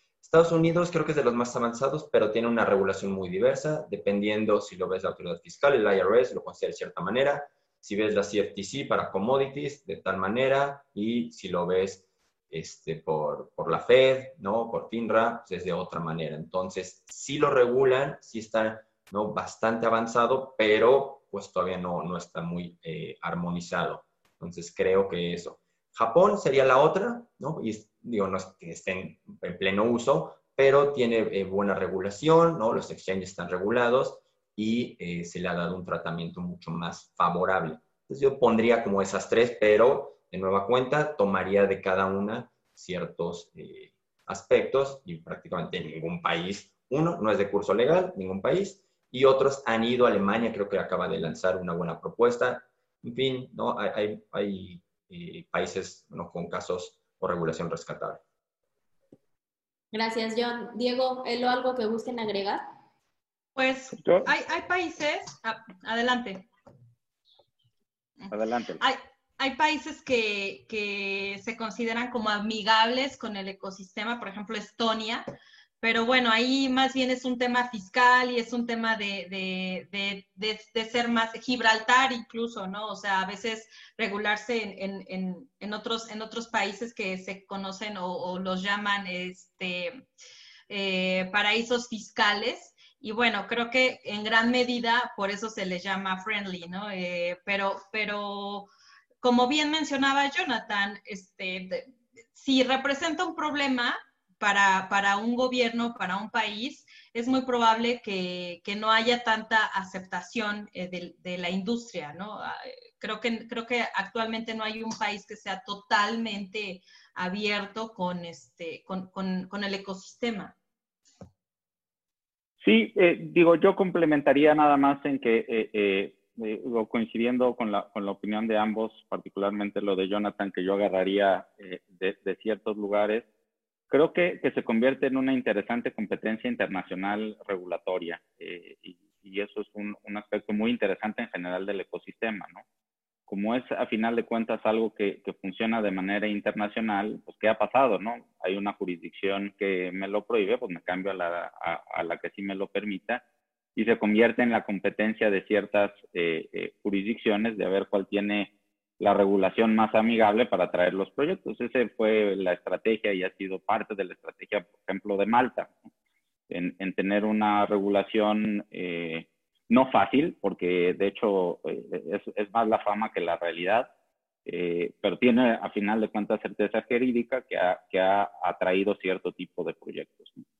Estados Unidos creo que es de los más avanzados, pero tiene una regulación muy diversa, dependiendo si lo ves la autoridad fiscal, el IRS lo considera de cierta manera, si ves la CFTC para commodities, de tal manera, y si lo ves este, por, por, la Fed, ¿no? Por FINRA, pues es de otra manera. Entonces, sí lo regulan, sí está ¿no? bastante avanzado, pero pues todavía no, no está muy eh, armonizado. Entonces, creo que eso. Japón sería la otra, ¿no? Y digo, no es que estén en pleno uso, pero tiene eh, buena regulación, ¿no? Los exchanges están regulados y eh, se le ha dado un tratamiento mucho más favorable. Entonces, yo pondría como esas tres, pero de nueva cuenta, tomaría de cada una ciertos eh, aspectos y prácticamente ningún país, uno, no es de curso legal, ningún país, y otros han ido, a Alemania creo que acaba de lanzar una buena propuesta, en fin, ¿no? hay, hay, eh, países ¿no? con casos o regulación rescatable. Gracias, John. Diego, ¿lo algo que gusten agregar? Pues hay, hay países, ah, adelante. Adelante. Hay, hay países que, se consideran como amigables con el ecosistema, por ejemplo Estonia, pero bueno, ahí más bien es un tema fiscal y es un tema de, ser más Gibraltar incluso, ¿no? O sea, a veces regularse en, otros, en otros países que se conocen o, los llaman este, eh, paraísos fiscales. Y bueno, creo que en gran medida por eso se les llama friendly, ¿no? Eh, pero, pero como bien mencionaba Jonathan, este, si representa un problema para, un gobierno, para un país, es muy probable que, no haya tanta aceptación de, de, la industria, ¿no? Ah, creo que, creo que actualmente no hay un país que sea totalmente abierto con, este, con, con, el ecosistema. Sí, eh, digo, yo complementaría nada más en que, eh, eh, coincidiendo con la, con la opinión de ambos, particularmente lo de Jonathan, que yo agarraría de, de, ciertos lugares, creo que, que, se convierte en una interesante competencia internacional regulatoria y, y, eso es un, un aspecto muy interesante en general del ecosistema, ¿no? como es a final de cuentas algo que, funciona de manera internacional, pues ¿qué ha pasado? no? Hay una jurisdicción que me lo prohíbe, pues me cambio a la, a, la que sí me lo permita y se convierte en la competencia de ciertas eh, eh, jurisdicciones de ver cuál tiene la regulación más amigable para traer los proyectos. Esa fue la estrategia y ha sido parte de la estrategia, por ejemplo, de Malta, en, tener una regulación eh, no fácil, porque de hecho eh, es, más la fama que la realidad, eh, pero tiene a final de cuentas certeza jurídica que ha, que ha atraído cierto tipo de proyectos.